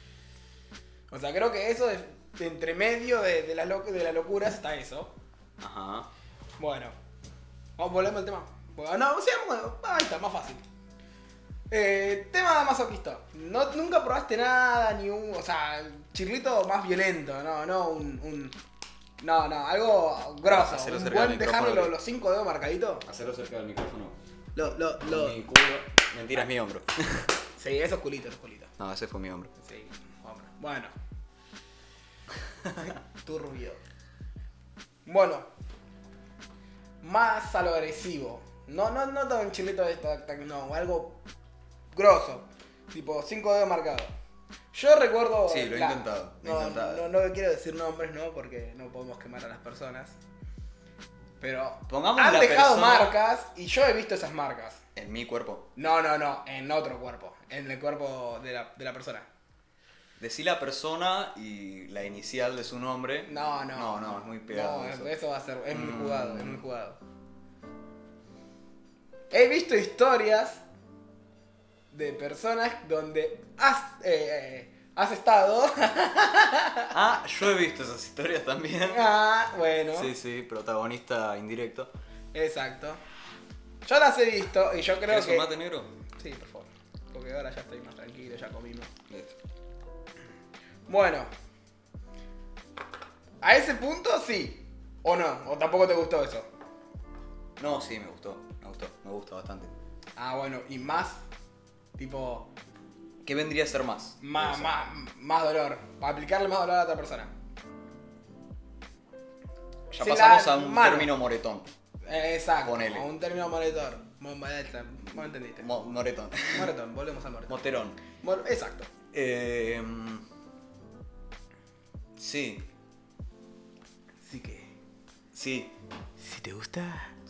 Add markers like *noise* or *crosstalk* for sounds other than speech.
O sea, creo que eso, de, de entre medio de, de, las loc- de las locuras está eso. Ajá. Bueno, vamos, volvemos al tema. Bueno, no, sí, vamos, ahí está, más fácil. Eh, tema masoquista. No, nunca probaste nada, ni un. O sea, chirlito más violento, no, no, un. un- no, no, algo grosso. Hacelo Un cerca buen del dejarle micrófono, los, Luis. los cinco dedos marcaditos. Hacerlo cerca del micrófono. Lo, lo, lo. Mi culo. Mentira, es mi hombro. Sí, esos culitos, esos culitos. *laughs* No, ese fue mi hombro. Sí, hombre. *laughs* Bueno. Turbio. Bueno. Más a lo agresivo. No, no, no tan chilito de esta, tan- no, algo grosso. Tipo, cinco dedos marcados. Yo recuerdo. Sí, lo he la- intentado, lo he No, intentado. no, no quiero decir nombres, ¿no? Porque no podemos quemar a las personas. Pero Pongamos han la dejado persona- marcas y yo he visto esas marcas. En mi cuerpo. No, no, no, en otro cuerpo. En el cuerpo de la, de la persona. Decí la persona y la inicial de su nombre. No, no. No, no, es muy pegado. No, eso. eso va a ser. Es muy Mm. jugado, es muy jugado. He visto historias de personas donde has, eh, eh, has estado. *laughs* Ah, yo he visto esas historias *laughs* también. ah, bueno. Sí, sí, protagonista indirecto. Exacto. Yo las he visto y yo creo ¿Quieres un que. mate negro? Sí, por favor. Porque ahora ya estoy más tranquilo, ya comimos. Listo. Bueno. A ese punto sí. O no. O tampoco te gustó eso. No, sí, me gustó. Me gustó, me gusta bastante. Ah, bueno. Y más. Tipo. ¿Qué vendría a ser más? Má- Eso. má- más, dolor. Para aplicarle más dolor a la otra persona. Ya se pasamos la a un mano. término moretón. Eh, Exacto. Ponele. o Un término moretón. Mo- moretón, ¿Me entendiste? Mo- moretón. *laughs* Moretón, volvemos al moretón. Moterón. Mor- exacto. Eh, mm, sí, Así que, sí. *laughs* si te gusta.